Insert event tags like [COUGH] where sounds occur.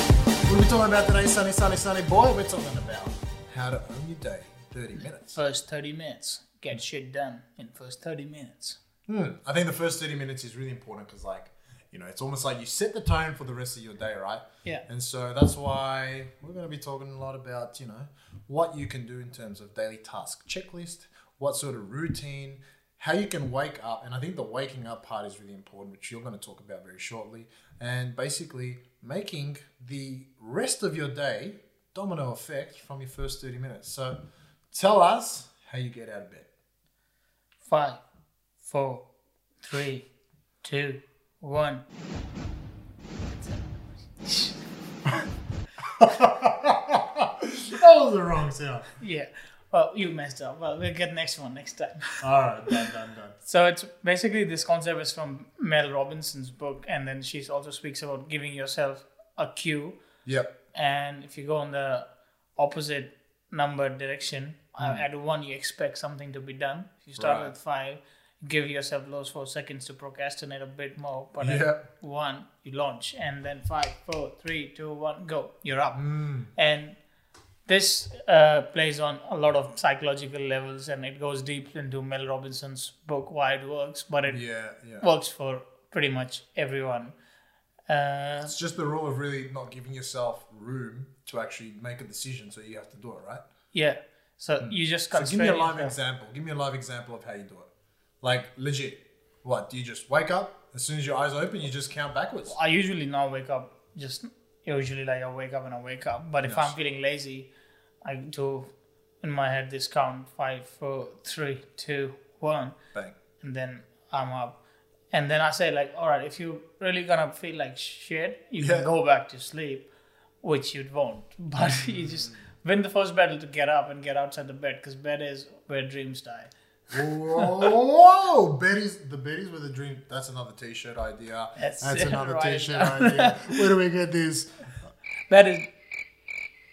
talking about today's Sunny, Sunny, Sunny Boy. We're talking about how to own your day in 30 minutes. First 30 minutes. Get shit done in first 30 minutes. Hmm. I think the first 30 minutes is really important because, like, you know, it's almost like you set the tone for the rest of your day, right? Yeah. And so that's why we're going to be talking a lot about, you know, what you can do in terms of daily task checklist, what sort of routine, how you can wake up. And I think the waking up part is really important, which you're going to talk about very shortly. And basically making the rest of your day domino effect from your first 30 minutes. So tell us how you get out of bed. [LAUGHS] Five, four, three, two, one. that was the wrong sound. Yeah. Well, you messed up. Well, we'll get next one next time. [LAUGHS] All right, done, done, done. So it's basically this concept is from Mel Robinson's book, and then she also speaks about giving yourself a cue. Yep. And if you go in the opposite number direction, uh, at one you expect something to be done. If you start Hmm. Right. with five, give yourself those four seconds to procrastinate a bit more. But Yeah. at one, you launch, and then five, four, three, two, one, go. You're up. Hmm. And this uh, plays on a lot of psychological levels, and it goes deep into Mel Robinson's book Why It Works, but it Yeah, yeah. works for pretty much everyone. Uh, It's just the rule of really not giving yourself room to actually make a decision, so you have to do it, right? yeah. So you just Hmm. So give me a constrain live yourself. example. Give me a live example of how you do it. Like legit. What? Do you just wake up as soon as your eyes open? You just count backwards. I usually now wake up just usually like I wake up and I wake up. But if I'm Yes. feeling lazy, I do in my head this count five, four, three, two, one, Bang. and then I'm up. And then I say like, all right, if you really gonna feel like shit, you Yeah. can go back to sleep, which you won't. [LAUGHS] But you Mm. just win the first battle to get up and get outside the bed because bed is where dreams die. Whoa! Betty's the Betty's with a dream. That's another T-shirt idea. That's it, another right. T-shirt idea. Where do we get this? That is